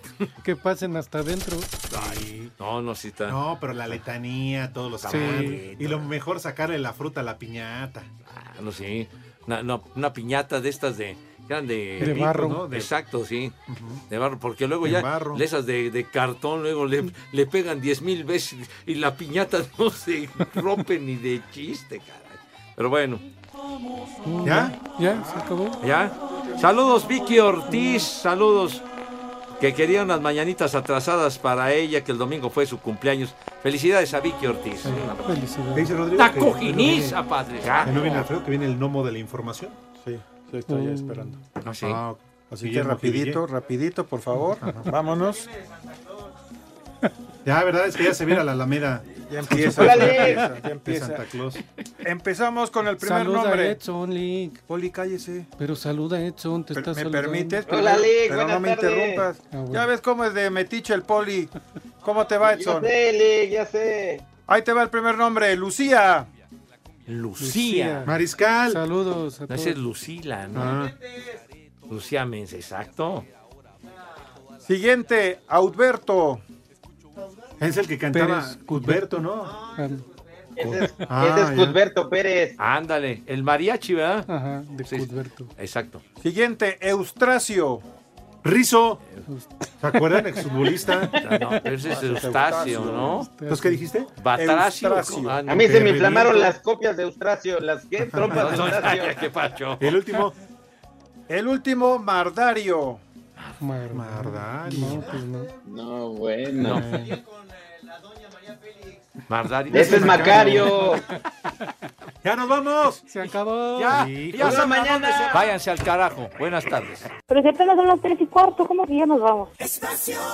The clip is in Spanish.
que pasen hasta adentro. Ay, no, no, sí está. No, pero la letanía, todos los Sí. amores. Y lo mejor sacarle la fruta a la piñata. Ah, no, sí. Una, una- una piñata de estas de. que eran de, De barro. ¿no? De- Exacto, sí. De barro. Porque luego De ya. barro. de Esas de, de cartón, luego le, le pegan diez mil veces y la piñata no se rompe ni de chiste, caray. Pero bueno. ¿Ya? ¿Ya? ¿Se acabó? ¿Ya? Saludos Vicky Ortiz, saludos. Que quería unas mañanitas atrasadas para ella, que el domingo fue su cumpleaños. Felicidades a Vicky Ortiz. ¿Qué dice Rodrigo? La Que- que no cojiniza, viene- padre. Que no viene Alfredo, que viene el gnomo de la información. Sí, sí, estoy ya Mm. esperando. Ah, sí. ok. Así que Guillermo rapidito, rapidito, por favor. Vámonos. Ya, verdad es que ya se viera la Alameda. Ya empieza. Órale. ya empieza, ya empieza. De Santa Claus. Empezamos con el primer Saluda a nombre. Edson, Lick. Poli, cállese. Pero saluda a Edson, te está ¿Me saludando. permites? Pero, pero no me interrumpas. Ah, bueno. Ya ves cómo es de metiche el Poli. ¿Cómo te va, Ya Edson? sé, Lick, ya sé. Ahí te va el primer nombre, Lucía. Lucía. Mariscal. Saludos a No, todos. esa es Lucila, ¿no? Ah. Lucía Menz, exacto. Siguiente, Audberto. Es el que cantaba Pérez Cudberto, ¿no? Ese es, Ah, ese es ya. Cudberto Pérez. Ándale, el mariachi, ¿verdad? Ajá, de Cudberto. Exacto. Siguiente, Eustracio. Rizo. ¿Se acuerdan? Exfutbolista. No, pero ese es Eustacio, ¿no? ¿Entonces qué dijiste? Batracio. Eustacio. Ah, no. A mí se me Qué inflamaron benito. las copias de Eustracio, las que trompas de No, no, Eustacio. ya, ¿Qué pacho? El último. El último, Mardario. Mardario. No, pues no. No, bueno. Mardario. Ese es Macario. ¡Ya nos vamos! Se acabó. Ya, Hijo. ya Hasta saben a dónde mañana. se- Váyanse al carajo. Buenas tardes. Pero si apenas son las tres y cuarto, ¿cómo que ya nos vamos? Espacio